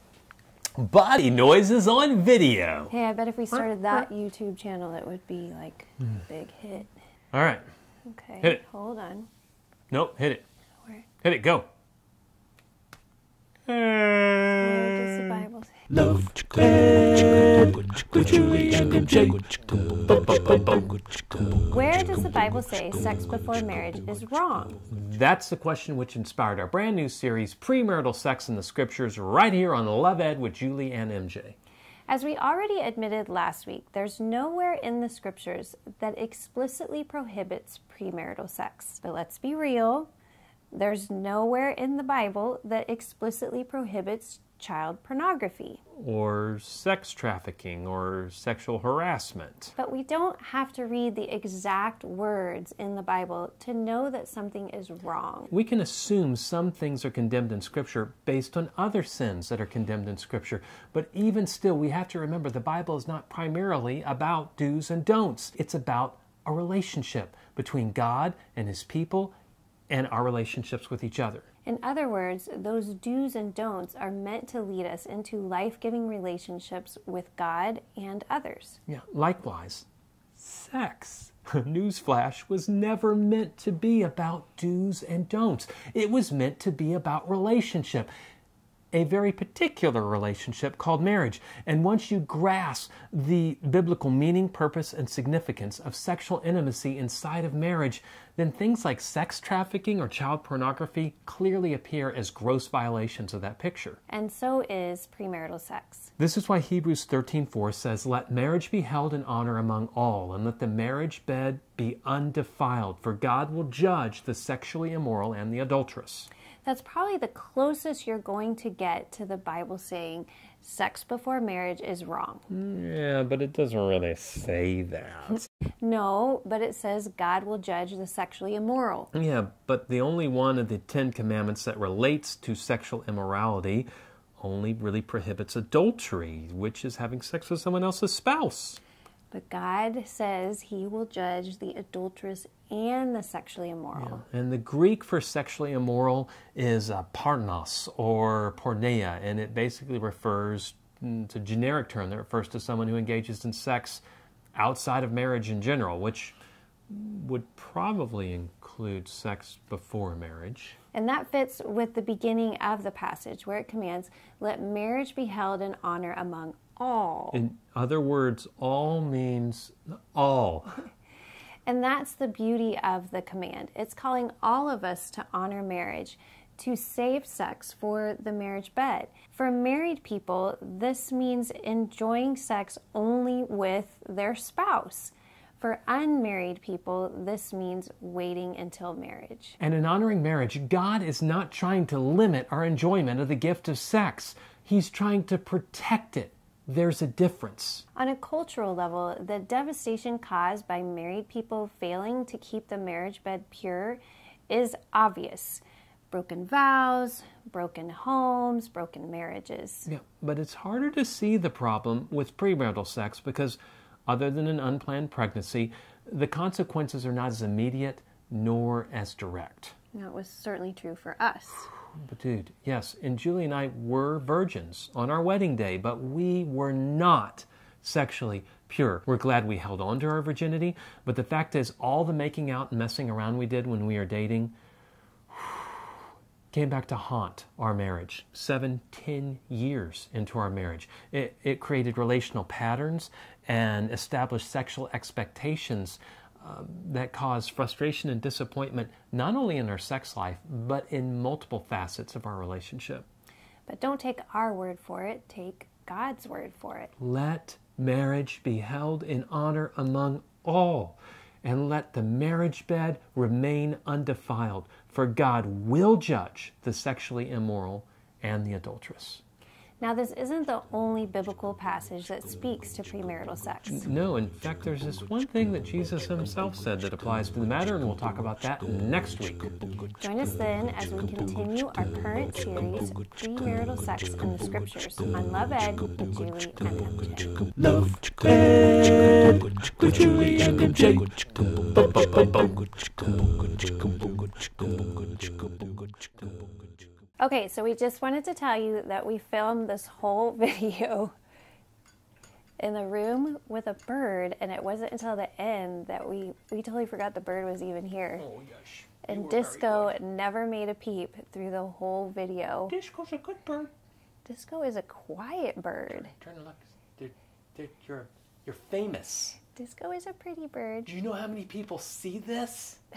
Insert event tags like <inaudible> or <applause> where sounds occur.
Body noises on video. Hey, I bet if we started that YouTube channel, it would be like a hmm. big hit. All right. Okay, Hit it. hold on. Nope, hit it. Where, Hit it, go. where does the Bible say? Love with Julie and MJ. Where does the Bible say sex before marriage is wrong? That's the question which inspired our brand new series, Premarital Sex in the Scriptures, right here on Love Ed with Julie and MJ. As we already admitted last week, there's nowhere in the scriptures that explicitly prohibits premarital sex. But let's be real, there's nowhere in the Bible that explicitly prohibits child pornography. Or sex trafficking or sexual harassment. But we don't have to read the exact words in the Bible to know that something is wrong. We can assume some things are condemned in Scripture based on other sins that are condemned in Scripture. But even still, we have to remember the Bible is not primarily about do's and don'ts. It's about a relationship between God and His people and our relationships with each other. In other words, those do's and don'ts are meant to lead us into life giving relationships with God and others. Yeah, likewise, sex. <laughs> Newsflash was never meant to be about do's and don'ts. It was meant to be about relationship, a very particular relationship called marriage. And once you grasp the biblical meaning, purpose, and significance of sexual intimacy inside of marriage, then things like sex trafficking or child pornography clearly appear as gross violations of that picture. And so is premarital sex. This is why Hebrews 13:4 says, "Let marriage be held in honor among all, and let the marriage bed be undefiled, for God will judge the sexually immoral and the adulterous." That's probably the closest you're going to get to the Bible saying sex before marriage is wrong. Yeah, but it doesn't really say that. No, but it says God will judge the sexually immoral. yeah, but the only one of the 10 commandments that relates to sexual immorality only really prohibits adultery, which is having sex with someone else's spouse. But God says he will judge the adulterous and the sexually immoral. And the Greek for sexually immoral is uh, pornos or porneia, and it basically refers, mm, it's a generic term that refers to someone who engages in sex outside of marriage in general, which would probably include sex before marriage. And that fits with the beginning of the passage where it commands, Let marriage be held in honor among all. In other words, all means all. <laughs> And that's the beauty of the command. It's calling all of us to honor marriage, to save sex for the marriage bed. For married people, this means enjoying sex only with their spouse. For unmarried people, this means waiting until marriage. And in honoring marriage, God is not trying to limit our enjoyment of the gift of sex, He's trying to protect it. There's a difference. On a cultural level, the devastation caused by married people failing to keep the marriage bed pure is obvious. Broken vows, broken homes, broken marriages. Yeah, but it's harder to see the problem with premarital sex because, other than an unplanned pregnancy, the consequences are not as immediate nor as direct. That was certainly true for us. But, dude, yes, and Julie and I were virgins on our wedding day, but we were not sexually pure. We're glad we held on to our virginity, but the fact is, all the making out and messing around we did when we were dating <sighs> came back to haunt our marriage. Seven, ten years into our marriage. It, it created relational patterns and established sexual expectations um, that cause frustration and disappointment not only in our sex life, but in multiple facets of our relationship. But don't take our word for it, take God's word for it. Let marriage be held in honor among all, and let the marriage bed remain undefiled, for God will judge the sexually immoral and the adulterous. Now, this isn't the only biblical passage that speaks to premarital sex. No, in fact, there's this one thing that Jesus himself said that applies to the matter, and we'll talk about that next week. Join us then as we continue our current series, Premarital Sex in the Scriptures, on Love Ed with Julie and MJ. Love Ed with Julie and MJ. Okay, so we just wanted to tell you that we filmed this whole <laughs> video in the room with a bird, and it wasn't until the end that we we totally forgot the bird was even here. Oh gosh. And Disco never made a peep through the whole video. Disco's a good bird. Disco is a quiet bird. Turn and look. They're, they're, you're, you're famous. Disco is a pretty bird. Do you know how many people see this?